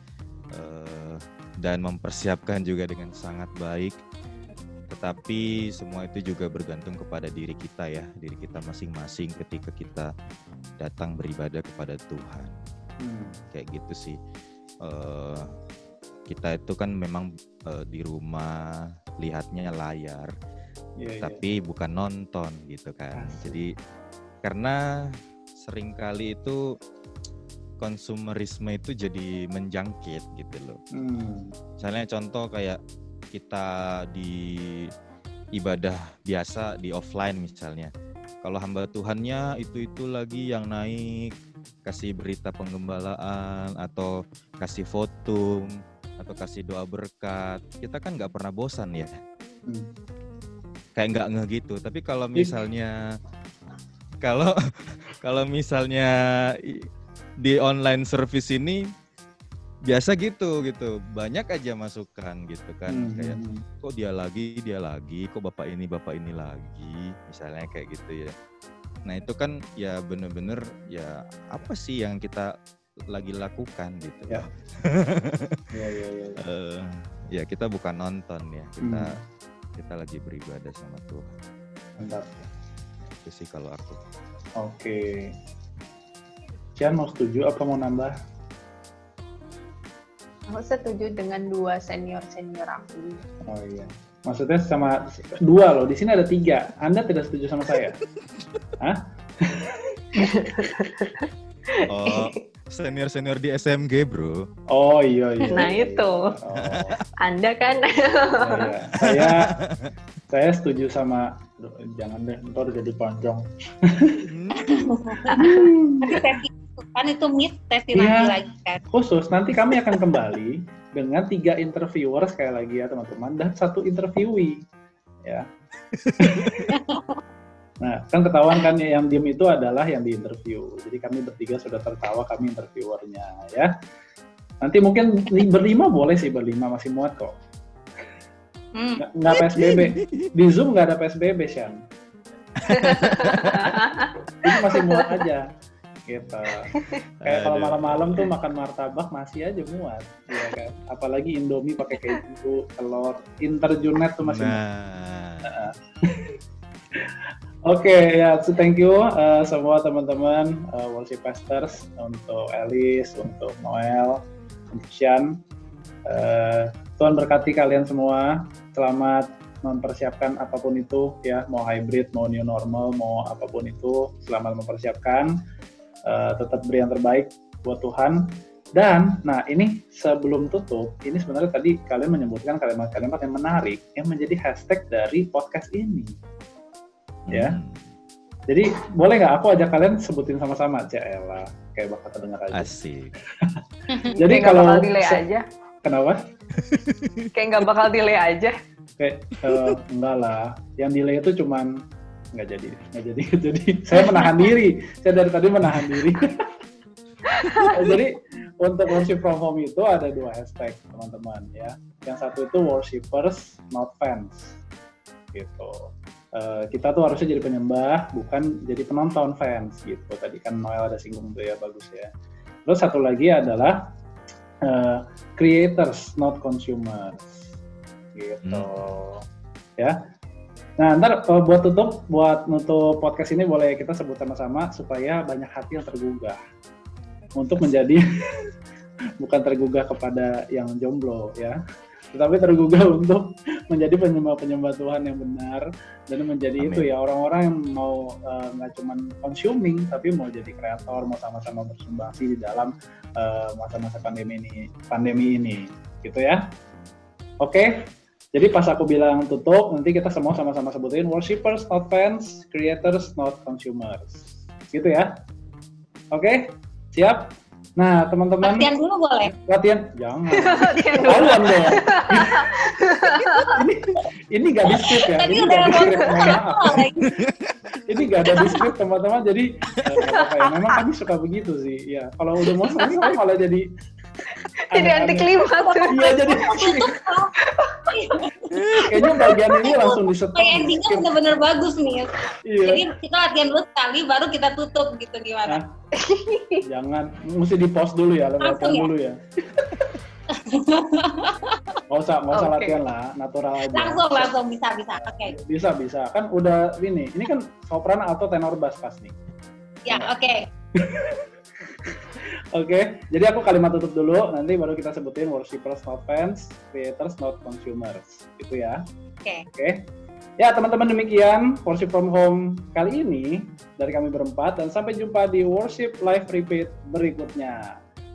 uh, dan mempersiapkan juga dengan sangat baik tetapi semua itu juga bergantung kepada diri kita ya, diri kita masing-masing ketika kita datang beribadah kepada Tuhan. Hmm. Kayak gitu sih. Uh, kita itu kan memang uh, di rumah lihatnya layar, yeah, iya. tapi yeah. bukan nonton gitu kan. Asik. Jadi karena sering kali itu konsumerisme itu jadi menjangkit gitu loh. Hmm. Misalnya contoh kayak kita di ibadah biasa di offline misalnya. Kalau hamba Tuhannya itu-itu lagi yang naik kasih berita penggembalaan atau kasih foto atau kasih doa berkat, kita kan nggak pernah bosan ya. Hmm. Kayak nggak nge gitu. Tapi kalau misalnya kalau kalau misalnya di online service ini biasa gitu gitu banyak aja masukan gitu kan hmm. kayak hmm, hmm. kok dia lagi dia lagi kok bapak ini bapak ini lagi misalnya kayak gitu ya nah itu kan ya bener-bener ya apa sih yang kita lagi lakukan gitu. Ya. Iya iya iya. Eh, ya kita bukan nonton ya, kita Hmm. kita lagi beribadah sama Tuhan. Mantap. Itu sih kalau aku. Oke. Cian mau setuju apa mau nambah? Aku setuju dengan dua senior senior aku. Oh iya. Maksudnya sama dua loh. Di sini ada tiga. Anda tidak setuju sama saya? Hah? Oh, senior senior di SMG bro. Oh iya iya. Nah, iya, itu. iya. Oh, Anda kan iya. Saya saya setuju sama jangan deh ntar jadi panjang. Kan itu meet tes lagi Iya. lagi kan. Khusus nanti kami akan kembali dengan tiga interviewer sekali lagi ya teman-teman dan satu interviewee ya. Nah, kan ketahuan kan yang diem itu adalah yang diinterview. Jadi kami bertiga sudah tertawa, kami interviewernya ya. Nanti mungkin li- berlima boleh sih, berlima masih muat kok. Hmm. Nggak, nggak PSBB. Di Zoom nggak ada PSBB. Ini masih muat aja. Gitu. Kayak kalau malam-malam tuh makan martabak masih aja muat. Iya kan? Apalagi Indomie pakai keju, telur, interjunet tuh masih muat. Nah, Oke ya, so thank you uh, semua teman-teman uh, worship pastors untuk Alice, untuk Noel, untuk Sean. Uh, Tuhan berkati kalian semua. Selamat mempersiapkan apa pun itu ya, mau hybrid, mau new normal, mau apa pun itu. Selamat mempersiapkan. Uh, tetap beri yang terbaik buat Tuhan. Dan, nah ini sebelum tutup, ini sebenarnya tadi kalian menyebutkan kalimat-kalimat yang menarik yang menjadi hashtag dari podcast ini. Ya. hmm, Jadi boleh nggak aku ajak kalian sebutin sama-sama, Cela, kayak bakal terdengar aja. asik. Jadi Kayak kalau bakal delay aja. kenapa? Kayak nggak bakal delay aja. Kayak eh, enggak lah. Yang delay itu cuman nggak jadi, nggak jadi. Jadi saya menahan diri. Saya dari tadi menahan diri. jadi untuk worship from home itu ada dua hashtag teman-teman ya. Yang satu itu worshipers not fans gitu. Eh, kita tuh harusnya jadi penyembah bukan jadi penonton fans gitu. Tadi kan Noel ada singgung tuh ya bagus ya. Terus satu lagi adalah eh, creators not consumers gitu ya. Nah ntar eh, buat tutup buat nutup podcast ini boleh kita sebut sama-sama supaya banyak hati yang tergugah. Untuk menjadi bukan tergugah kepada yang jomblo ya. Tetapi tergugah untuk menjadi penyembah-penyembah Tuhan yang benar dan menjadi Amin. itu ya orang-orang yang mau eh, nggak cuman consuming tapi mau jadi kreator mau sama-sama bersumbangsi di dalam eh, masa-masa pandemi ini pandemi ini gitu ya. Oke jadi pas aku bilang tutup nanti kita semua sama-sama sebutin worshippers not fans creators not consumers gitu ya oke siap nah teman-teman Latihan dulu boleh. latihan jangan Latihan dulu. Ini ini gak di script ya. Tadi Ini udah gak di. Ini gak ada di script teman-teman. Jadi eh, ya. Memang kami suka begitu sih. Ya kalau udah mau selesai malah jadi Jadi anti klimaks. Iya jadi kayaknya bagian ini langsung di stop. Kayak endingnya bener-bener bagus nih. Iya. Jadi kita latihan dulu sekali, baru kita tutup gitu gimana? Jangan mesti di post dulu ya, latihan Langsung ya? dulu ya. Gak usah, gak usah Oke. latihan lah, natural aja. Langsung langsung bisa bisa. Oke. Bisa bisa kan udah ini ini kan sopran atau tenor bass pas nih. Ya oke. Oke, jadi aku kalimat tutup dulu, nanti baru kita sebutin worshippers not fans, creators not consumers, gitu ya. Oke. Oke. Ya teman-teman demikian worship from home kali ini dari kami berempat dan sampai jumpa di worship live repeat berikutnya.